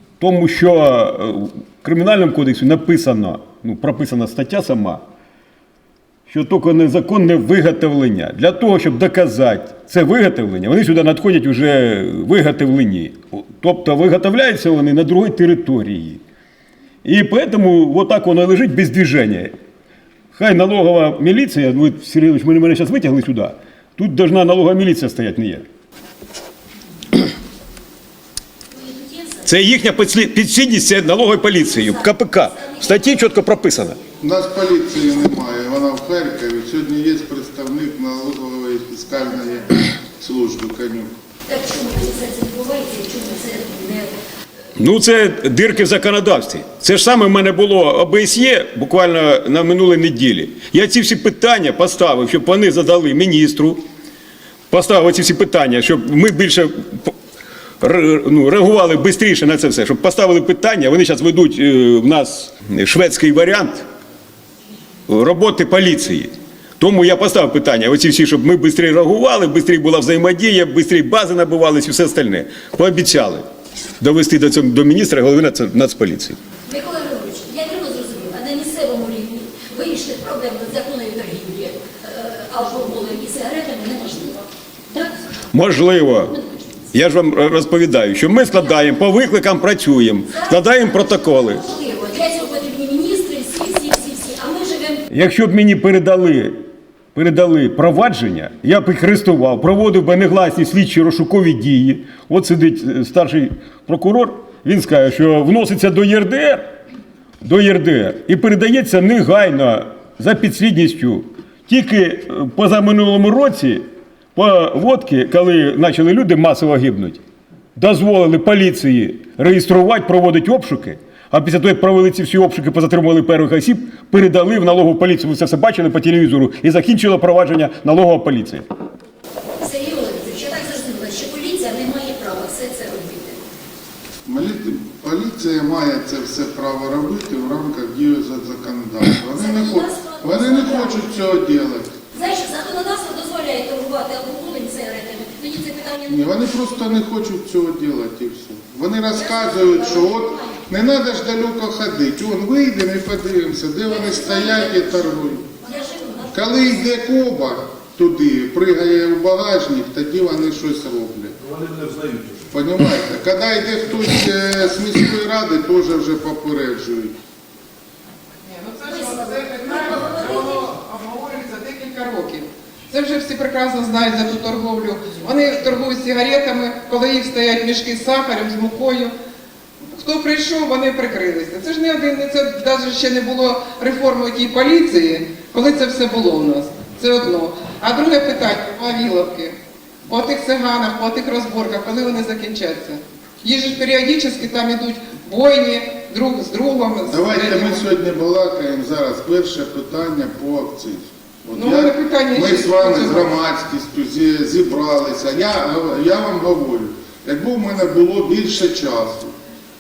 тому що е, в Кримінальному кодексі написано, ну, прописана стаття сама, що тільки незаконне виготовлення. Для того, щоб доказати це виготовлення, вони сюди надходять вже виготовлені. Тобто виготовляються вони на другій території. І тому отак воно лежить без движення. Хай налогова міліція, ви, Сергійович, ви мене зараз витягли сюди. Тут должна налогова міліція стояти, не я. Це їхня підслі- підслідність це налогової поліції, КПК. В статті чітко прописано. У нас поліції немає, вона в Харкові. Сьогодні є представник налогової фіскальної служби Канюк. Так чому це це відбувається чому це не Ну, це дирки в законодавстві. Це ж саме в мене було ОБСЄ буквально на минулій неділі. Я ці всі питання поставив, щоб вони задали міністру. Поставив ці всі питання, щоб ми більше ну, реагували швидше на це все, щоб поставили питання. Вони зараз ведуть е, в нас шведський варіант роботи поліції. Тому я поставив питання, оці всі, щоб ми швидше реагували, швидше була взаємодія, швидше бази набувалися і все остальне. Пообіцяли довести до цього до міністра голови Нацполіції. Микола Григорович, я вірно зрозумів, а на місцевому рівні вирішити проблему законної торгівлі алкоголем і сигаретами неможливо. Так? Можливо. Я ж вам розповідаю, що ми складаємо по викликам, працюємо, складаємо протоколи. Якщо б мені передали, передали провадження, я б їх арестував, проводив би негласні слідчі розшукові дії. От сидить е, старший прокурор, він скаже, що вноситься до ЄРДР, до ЄРДР і передається негайно за підслідністю. Тільки е, позаминулому році, по водки, коли почали люди масово гибнути, дозволили поліції реєструвати, проводити обшуки. А після того, як провели ці всі обшуки, позатримували перших осіб, передали в налогову поліцію. Ви це все бачили по телевізору і закінчила провадження налогова поліція. Сергій Володимирович, я так зрозуміла, що поліція не має права все це робити. Поліція має це все право робити в рамках діючого законодавства. Вони не, вони не хочуть цього робити. Знаєш, законодавство дозволяє торгувати алкоголем сигаретами. Тоді це питання Ні, вони просто не хочуть цього робити і все. Вони розказують, що от не треба ж далеко ходити. Он вийдемо і подивимося, де вони стоять і торгують. Коли йде коба туди, пригає в багажник, тоді вони щось роблять. Вони не взнають. Понімаєте? Коли йде хтось е, з міської ради, теж вже попереджують. Ні, ну це ж це питання, воно обговорюється декілька років. Це вже всі прекрасно знають за ту торговлю. Вони торгують сигаретами, коли їх стоять мішки з сахарем, з мукою. Хто прийшов, вони прикрилися. Це ж не один, це навіть ще не було реформи тій поліції, коли це все було у нас. Це одно. А друге питання по Вавіловки. По тих циганах, по тих розборках, коли вони закінчаться. Їх ж періодично там ідуть бойні друг з другом. Давайте третім. ми сьогодні балакаємо зараз. Перше питання по акцизу. От Ну, мене питання ми з вами з громадськістю зі- зібралися. Я, я вам говорю, якби в мене було більше часу,